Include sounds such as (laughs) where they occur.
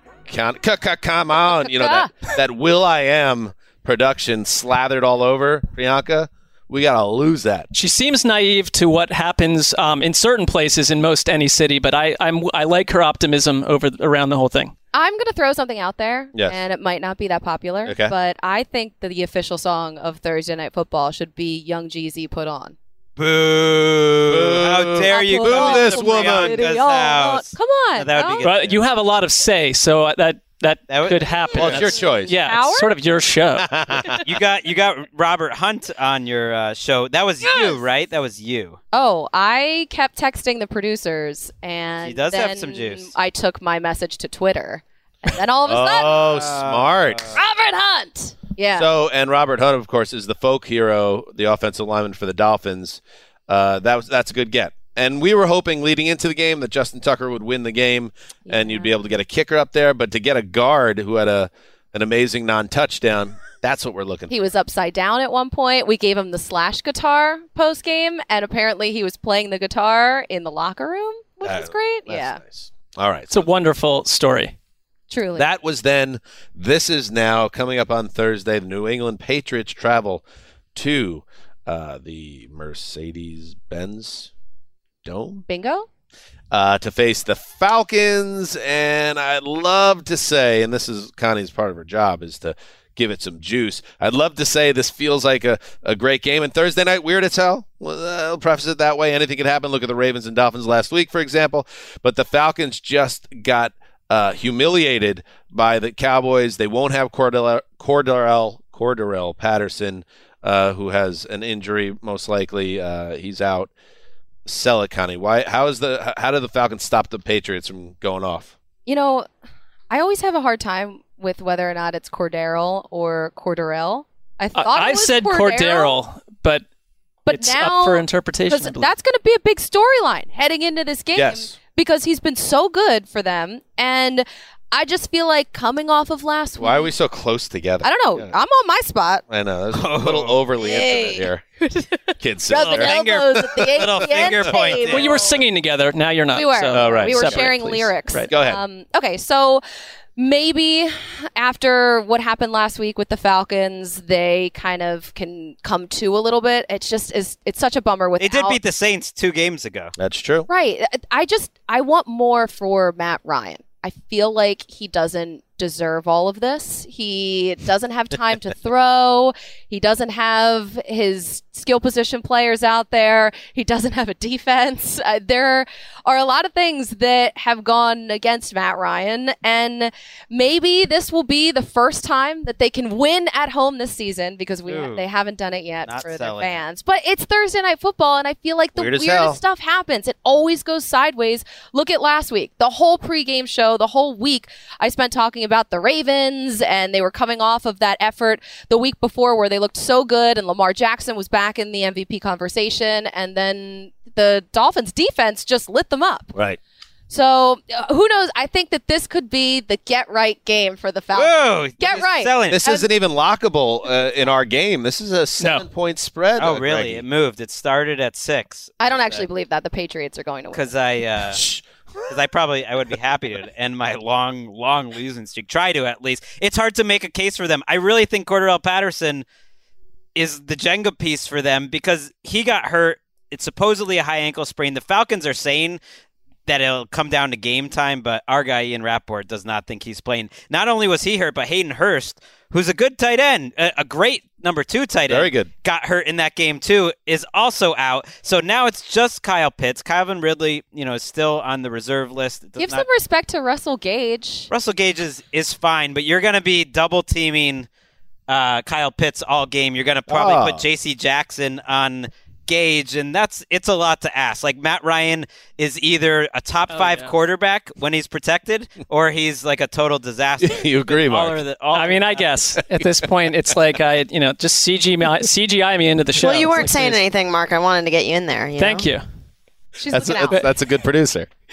Con- c- c- come on, you know that (laughs) that Will I Am production slathered all over Priyanka. We gotta lose that. She seems naive to what happens um, in certain places in most any city, but I I'm, I like her optimism over around the whole thing. I'm going to throw something out there, Yes. and it might not be that popular, Okay. but I think that the official song of Thursday Night Football should be Young Jeezy Put On. Boo! How dare you Boo come this woman. Priyanka's house? Come on. that would be good. But you have a lot of say, so that that, That would- could happen. Well, it's your choice. Yeah, Howard? it's sort of your show. (laughs) you got you got Robert Hunt on your uh, show. That was you, right? That was you. Oh, I kept texting the producers, and He does have then some juice. I took my message to Twitter, and then all of a sudden, Oh, smart. Robert Hunt. Yeah. So, and Robert Hunt, of course, is the folk hero, the offensive lineman for the Dolphins. Uh, that was that's a good get. And we were hoping leading into the game that Justin Tucker would win the game, and you'd be able to get a kicker up there. But to get a guard who had a an amazing non-touchdown, that's what we're looking. For. He was upside down at one point. We gave him the slash guitar post game, and apparently he was playing the guitar in the locker room, which Uh, was great. that's Yeah, nice. All right. It's a wonderful story. Truly. That was then. This is now coming up on Thursday. The New England Patriots travel to uh, the Mercedes Benz Dome Bingo. uh, to face the Falcons. And I'd love to say, and this is Connie's part of her job, is to give it some juice. I'd love to say this feels like a, a great game. And Thursday night, weird as hell. Well, I'll preface it that way. Anything could happen. Look at the Ravens and Dolphins last week, for example. But the Falcons just got uh, humiliated by the Cowboys. They won't have Cordell, Cordarrelle, Cordarrelle Patterson, uh, who has an injury, most likely. Uh, he's out. Sell it, Connie. Why? How is the? How did the Falcons stop the Patriots from going off? You know, I always have a hard time with whether or not it's Cordero or Corderell. I I, thought I it was said Cordero, Cordero, but but it's now up for interpretation. because I believe. that's going to be a big storyline heading into this game Yes. Because he's been so good for them, and I just feel like coming off of last week. Why are we so close together? I don't know. Yeah. I'm on my spot. I know. That's a little overly Yay. intimate here. (laughs) Kids sitting Rubbing finger- elbows at the (laughs) little finger point table. well, you were singing together. Now you're not. We were. so- Oh, right. We were Separate, sharing please. lyrics. Right. Go ahead. Um, okay, so maybe after what happened last week with the Falcons, they kind of can come to a little bit. It's just is it's such a bummer with They did beat the Saints two games ago. That's true. right. I just I want more for Matt Ryan. I feel like he doesn't deserve all of this. He doesn't have time to (laughs) throw. He doesn't have his skill position players out there. He doesn't have a defense. Uh, there are a lot of things that have gone against Matt Ryan, and maybe this will be the first time that they can win at home this season because we Ooh. they haven't done it yet for their it. fans. But it's Thursday night football, and I feel like the Weird weirdest stuff happens. It always goes sideways. Look at last week. The whole pregame show, the whole week, I spent talking about the Ravens, and they were coming off of that effort the week before where they looked so good, and Lamar Jackson was back in the MVP conversation, and then the Dolphins defense just lit them up. Right. So uh, who knows? I think that this could be the get right game for the Falcons. Whoa! Get right. Selling. This And- isn't even lockable uh, in our game. This is a seven-point spread. oh, uh, really? Greggy. It moved. It started at six. I don't actually believe that the Patriots are going to win. because I (laughs) because I probably I would be happy to end my long long losing streak. Try to at least. It's hard to make a case for them. I really think Cordell Patterson is the Jenga piece for them because he got hurt. It's supposedly a high ankle sprain. The Falcons are saying that it'll come down to game time, but our guy Ian Rapoport does not think he's playing. Not only was he hurt, but Hayden Hurst, who's a good tight end, a, a great number two tight end, Very good. got hurt in that game too, is also out. So now it's just Kyle Pitts. Calvin Ridley, you know, is still on the reserve list. Give not- some respect to Russell Gage. Russell Gage is, is fine, but you're going to be double teaming uh, Kyle Pitts all game. You're going to probably Oh. put J.C. Jackson on Gage, and that's it's a lot to ask. Like Matt Ryan is either a top Oh, five yeah. quarterback when he's protected, (laughs) or he's like a total disaster. (laughs) you agree, all Mark? are the, all I mean, I guess (laughs) at this point, it's like I, you know, just CG, CGI me into the show. Well, you weren't like saying this. anything, Mark. I wanted to get you in there. you Thank know? you. She's That's a, out. that's, that's a good producer.